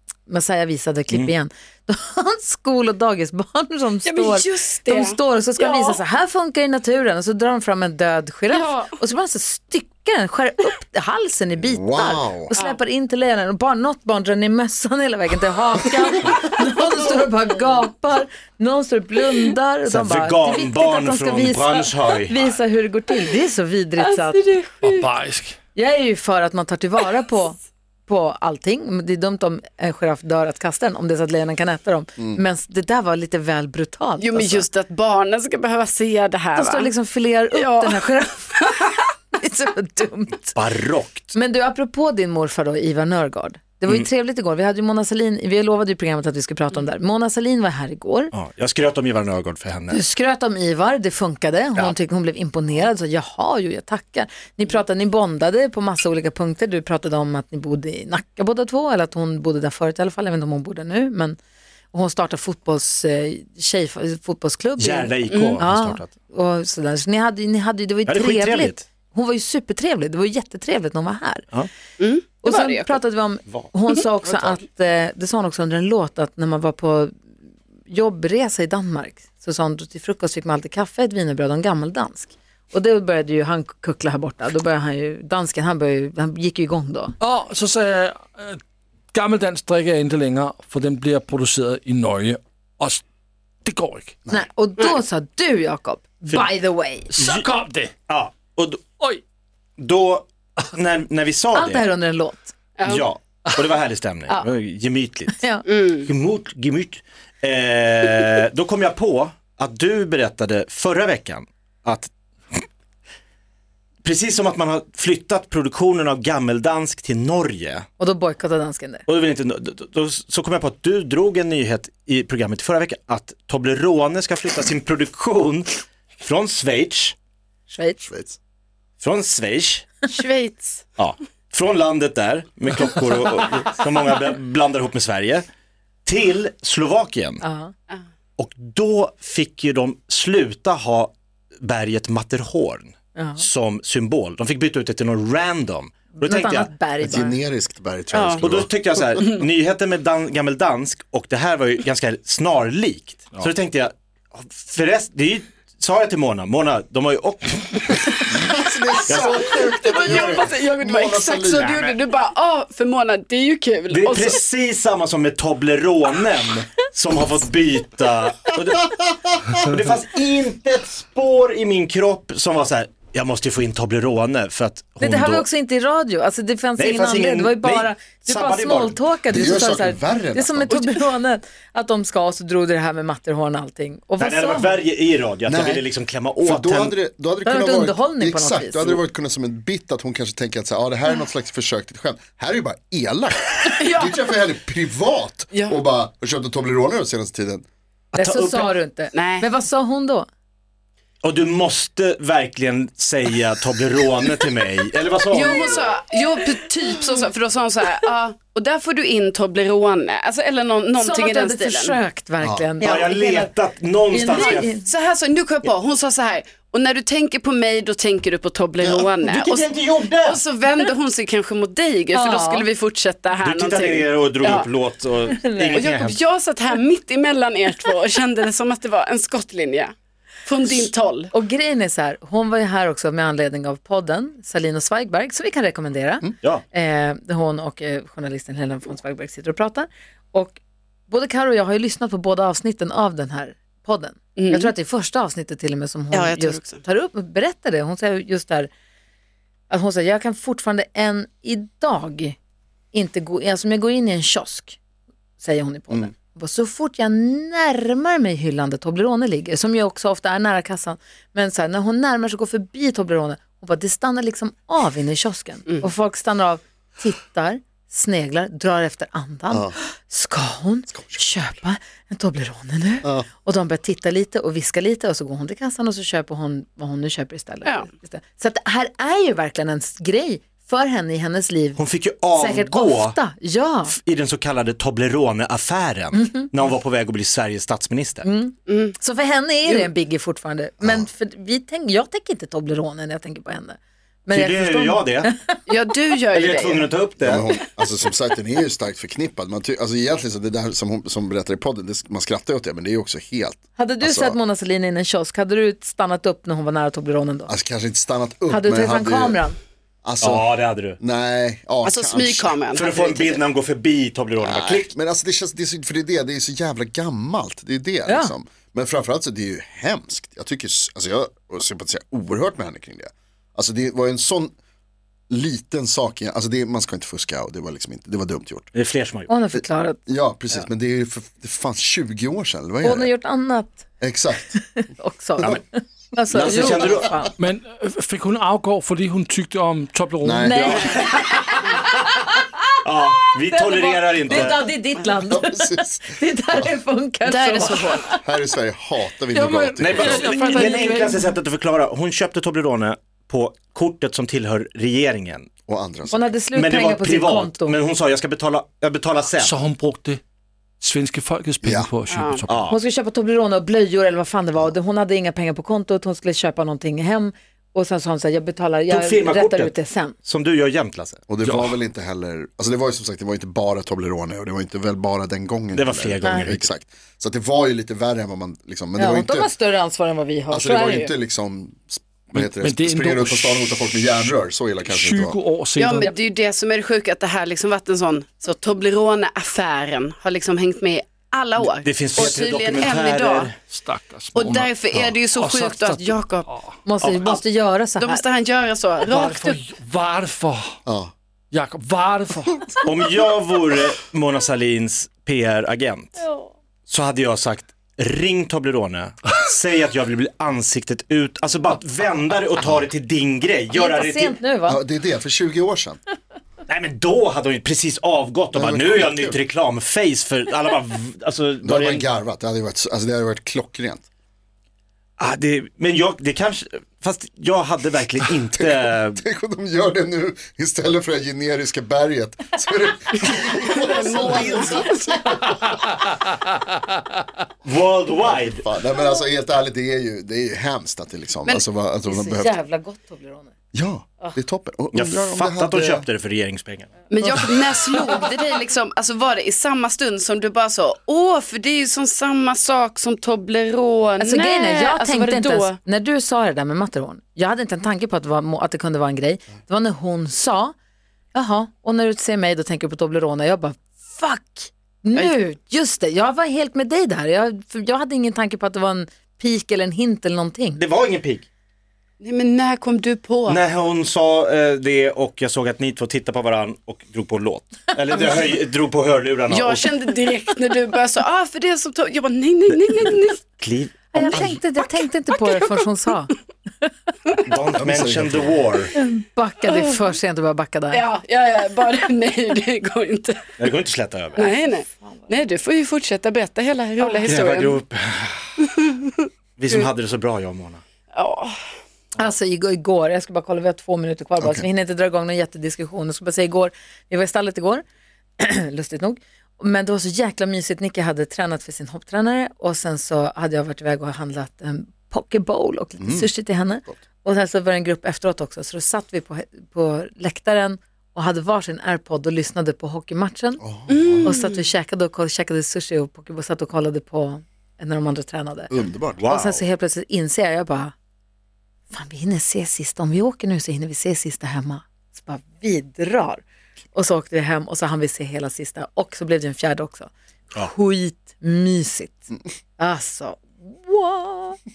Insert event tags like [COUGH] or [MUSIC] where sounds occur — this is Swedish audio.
Messiah visade klipp igen. [LAUGHS] Då har han skol och dagisbarn som Ja, men står, just det. de står och så ska de Ja. visa så här funkar i naturen och så drar de fram en död giraff Ja. och så bara så styckar den, skär upp halsen i bitar Wow. och släpar in till lejonen och barn, något barn drar ner mössan hela vägen till [LAUGHS] hakan, någon står och bara gapar, någon står och blundar. Och Så här de bara, det är viktigt att de veganbarn ska från visa, Branschhaj. [LAUGHS] visa hur det går till. Det är så vidrigt så att Alltså, det är sjukt. Barbarisk. jag är ju för att man tar tillvara på, på allting. Men Det är dumt om en giraff dör att kasta den, om det är så att lejonen kan äta dem. Mm. Men det där var lite väl brutalt. Jo men alltså. just att barnen ska behöva se det här De står va? och liksom filerar upp Ja. den här giraffen. [LAUGHS] det är så dumt. Barockt. Men du, apropå din morfar då, Ivar Nörgaard. Det Mm. var ju trevligt igår. Vi hade ju Mona Sahlin, vi lovade ju programmet att vi skulle prata om det här. Mona Sahlin var här igår. Ja, jag skröt om Ivar Nörgård för henne. Du skröt om Ivar, det funkade. Hon, Ja. Mm. tyckte, hon blev imponerad. Så, Jaha, jo, jag tackar. Ni pratade, ni bondade på massa olika punkter. Du pratade om att ni bodde i Nacka båda två, eller att hon bodde där förut i alla fall. Jag vet inte om hon bor där nu. Men och hon startade fotbolls, eh, tjej, fotbollsklubb. Järna IK har Mm. Ja, startat. och sådär. Så ni hade, ju- ni hade, ju- det var ju Ja, det är trevligt. skittrevligt. Hon var ju supertrevlig. Det var ju jättetrevligt när hon var här. Och var sen Mm. det, Jakob. Mm. pratade vi om, hon sa också att, eh, det sa hon också under en låt, att när man var på jobbresa i Danmark så sa hon då till frukost fick man alltid kaffe, ett wienerbröd och en gammeldansk. Och då började ju han kuckla här borta, då började han ju, dansken, han, började, ju- han gick ju igång då. Og så sagde jeg, øh, gammeldansk drikker jeg ikke længere, for den bliver produceret i Norge. Og s- det går ikke. Nej. Och då sa du Jakob, by the way, Så kom det! Ja, och då, Oj! då när, när vi sa allt det det. här under en låt. Ja, och det var härlig stämning. Det var Gemytligt. Ja. Mm. Gemyt, gemyt. Eh, då kom jag på att du berättade förra veckan att precis som att man har flyttat produktionen av gammeldansk till Norge Och då bojkottade dansken det. och då vill inte, då, då, så kom jag på att du drog en nyhet i programmet förra veckan att Toblerone ska flytta sin produktion från Schweiz, Schweiz. Schweiz. från Schweiz Schweiz. Ja, från landet där med klockor och, och som många bla- blandar ihop med Sverige till Slovakien. Ja. Och då fick ju de sluta ha berget Matterhorn som symbol. De fick byta ut det till någon random. Och Då Något tänkte jag, annat berg Ett bara. generiskt berg tror jag det och skulle då vara. tyckte jag så [LAUGHS] här, nyheten med dan, gammal dansk och det här var ju ganska snarlikt. Så då tänkte jag, förresten, det är ju, sa jag till Mona, Mona, de har ju också, Alltså, det är så sjukt. Det var jag, fast jag det var Mona exakt så Sahlin. du gjorde. Du bara, ah för Mona, det är ju kul. Det är Och så- precis samma som med Tobleronen som har fått byta. Och det, och det fanns inte ett spår i min kropp som var så här, jag måste ju få in Toblerone för att hon Nej, det här då... var också inte i radio, alltså det fanns Nej, det ingen fanns anledning. ingen- det var ju bara, nej, du bara sabbade bara. snåltåkade. Det Du sa gör så här, saken värre Det är som med nästan. [LAUGHS] Toblerone, att de ska och så drog det här med Matterhorn och allting. Och vad Nej, det hade sa varit han? värre i radio, att jag Nej. ville liksom klämma För åt då henne. hade det, då hade Det det hade varit kunnat vara underhållning på något exakt, vis. då hade det varit kunnat som en bit att hon kanske tänker att så här, ah, det här är något slags försök till ett skämt. Här är ju bara elakt. Du träffade henne privat Ja. och bara och köpte Toblerone den senaste tiden. Nej, ta så upp- sa du inte. Nej. Men vad sa hon då? Och du måste verkligen säga Toblerone till mig. Eller vad sa Jo, hon? hon sa, jo, typ så, sa- för då sa hon så här, ah, och där får du in Toblerone, alltså, eller nå- Som någonting att i du den hade stilen. försökt verkligen. Har jag letat någonstans? ska jag- Nej, så här sa nu kom jag på, hon sa så här, och när du tänker på mig då tänker du på Toblerone. Vilket och, jag inte gjorde! och så vände hon sig kanske mot dig, för då Ja. skulle vi fortsätta här Du tittade ner och drog Ja. upp låt och Och ingenting har Jakob, hänt. jag satt här mitt emellan er två och kände det som att det var en skottlinje från ditt håll. Och grejen är så här, hon var ju här också med anledning av podden Salin och Zweigbergk som vi kan rekommendera. Ja. Eh, där hon och eh, journalisten Helena von Zweigbergk sitter och pratar. Och både Karo och jag har ju lyssnat på båda avsnitten av den här podden. Jag tror att det är första avsnittet till och med som hon Mm. Ja, jag tror också. just tar upp och berättar det. Hon säger just där att hon säger jag kan fortfarande än idag inte gå, alltså om jag går in i en kiosk, säger hon i podden. Hon bara, Så fort jag närmar mig hyllan där Toblerone ligger, som ju också ofta är nära kassan, men så här, när hon närmar sig och går Mm. förbi Toblerone, hon bara, det stannar liksom av inne i kiosken. Och folk stannar av, tittar, sneglar, drar efter andan. Ska hon köpa en Toblerone nu? Och de börjar titta lite och viska lite och så går hon till kassan och så köper hon vad hon nu köper istället. Ja. Istället. Så att det här är ju verkligen en s- grej för henne i hennes liv. Hon fick ju Säkert avgå ofta, ja. i den så kallade Toblerone-affären när hon var på väg att bli Sveriges statsminister. Så för henne är det en biggie fortfarande. Men för vi tänk, jag tänker inte Toblerone när jag tänker på henne. Men Tydligen gör förstår- jag det. [LAUGHS] Ja, du gör ju Eller jag är tvungen det. att ta upp Ja, men det. hon, alltså som sagt den är ju starkt förknippad. Man ty, alltså egentligen så det där som hon som berättar i podden, det, man skrattar ju åt det men det är ju också helt, Hade du Alltså- sett Mona Sahlin i en kiosk, hade du stannat upp när hon var nära Tobleronen då? alltså kanske inte stannat upp. hade du men tagit fram ju- kameran? Alltså, Ja, det hade du. nej. Ja, Alltså kanske. smygkameran. För att få en bild när hon går förbi Toblerone. Bara Nej, klick. Men alltså det känns, det är, så- för det är det, det är så jävla gammalt. Det är det Ja. liksom. Men framförallt så det är ju hemskt. Jag tycker, s- alltså jag sympatiserar oerhört med henne kring det. Alltså det var ju en sån liten sak, igen. alltså det, man ska inte fuska och det var liksom inte, det var dumt gjort. Det är fler som har gjort. Hon har förklarat. Ja, precis, men det är ju för, det fanns 20 år sedan, eller vad Och är hon har det? gjort annat [LAUGHS] Exakt. också. [LAUGHS] alltså, Lasse, jo, kände du- fan. Men øh, fik hun afgå, fordi hun tygte om Toblerone? Nej. [LAUGHS] Nej, Ja, vi tolererar det, inte. är- det är ditt land. Ja, precis. Det är där det funkar. Där är det så hårt. Här i Sverige hatar vi Ja, men- nougat. Nej, Jag- jag fattar men, men inte. enklaste sättet att förklara. Hon köpte Toblerone på kortet som tillhör regeringen. och andra saker. Hon hade slut Men det pengar var på sitt privat. konto. Men hon sa jag ska betala, jag betalar sen. Så hun brugte svenske folkets penge Ja. på at købe Toblerone. Hon skulle köpa Toblerone och blöjor eller vad fan det var. Och det- Hon hade inga pengar på kontot, hon skulle köpa någonting hem. Och sen sa hon så här, jag betalar, jag Tog firmakortet. rättar ut det sen. Som du gör jämt Lasse. Och det var väl inte heller, alltså det var ju som sagt, det var ju inte bara Toblerone och det var inte väl bara den gången. Det var heller. fler gånger. Exakt. Så att det var ju lite värre än vad man, liksom, men det Ja, var ju De har inte, större ansvar än vad vi har. alltså Så det är var det ju ju. inte liksom, sp- vad heter men det det, är springer ändå- runt på stan och hotar folk med järnrör, så illa kanske det 20 inte var. år Ja, senere. men det är ju det som är det sjuka, att det här liksom varit en sån, så Toblerone-affären har liksom hängt med i alla år. Det finns och bättre tydligen än dokumentärer. idag. Stakkers Och Mona. därför är det ju så Och så- sjukt då att Jakob, Måste, måste göra så här. då måste han göra så, rakt upp. Varför? Varför? Ja. Jakob, varför? Om jag vore Mona Salins PR-agent så hade jag sagt ring Toblerone, säg att jag vill bli ansiktet ut, alltså bara att vända det och ta det till din grej. det är Göra det lite till... sent nu va? Ja, det är det, för 20 år sedan. Nej men då hade hon ju precis avgått och bara men nu är jag skitkul." nytt reklamface för alla bara, v- alltså, Då var hade det man en... garvat, det hade ju varit, alltså det hade varit klockrent. [LAUGHS] ah, det, men jag, det kanske, fast jag [LAUGHS] hade verkligen inte, Tänk om de gör det nu istället för det här generiska berget. Så är det, worldwide, fan, nej men alltså helt ärligt, det är ju, det är ju hemskt att det liksom, alltså, vad, att de Det är så behövt- jävla Ah. gott Toblerone. Ja, det är toppen. Och jag undrar om det fattar att hon hade- köpte det för regeringspengar. Men Jakob, när slog det dig liksom, alltså var det i samma stund som du bara så, åh, för det är ju som samma sak som Toblerone. Alltså, grejen är, jag Alltså, var tänkte det inte då? ens, när du sa det där med Matterhorn, jag hade inte en tanke på att det, var, må- att det kunde vara en grej. Det var när hon sa, jaha, och när du ser mig då tänker du på Toblerone. Jag bara, fuck, nu, just det, jag var helt med dig där. Jag, för jag hade ingen tanke på att det var en pik eller en hint eller någonting. Det var ingen pik. Nej men när kom du på? När hon sa eh, det och jag såg att ni två tittade på varandra och drog på en låt. Eller det höj, drog på hörlurarna. Jag och kände direkt när du började så, ah för det är som Toblerone, jag bara nej, nej, nej, nej, nej. kliv. Nej, Jag tänkte, jag tänkte inte på det förrän hon sa. Don't mention the war. [CLEARS THROAT] Backade för sent och började backa där. Ja, ja, ja, bara [LAUGHS] det, nej det går inte. Det går inte att släta över. Nej, nej. Nej, du får ju fortsätta berätta hela roliga historien. [LAUGHS] Grävargrop. Vi som hade det så bra jag och Mona. Ja. Alltså igår, igår, jag ska bara kolla, vi har två minuter kvar bara, så Okej. vi hinner inte dra igång någon jättediskussion. Jag ska bara säga igår, vi var i stallet igår, [CLEARS THROAT] lustigt nog. Men det var så jäkla mysigt, Nicky hade tränat för sin hopptränare och sen så hade jag varit iväg och handlat en poke bowl och lite sushi till henne. Och sen så var det en grupp efteråt också, så då satt vi på, på läktaren och hade varsin airpod och lyssnade på hockeymatchen. Och satt och käkade, och koll- käkade sushi och poke bowl, satt och kollade på när de andra tränade. Underbart. Wow. Och sen så helt plötsligt inser jag, jag bara, fan vi hinner se sista, om vi åker nu så hinner vi se sista hemma. Så bara vi drar. Och så åkte vi hem och så hann vi se hela sista och så blev det en fjärde också. Skitmysigt. Mm. Alltså, wow.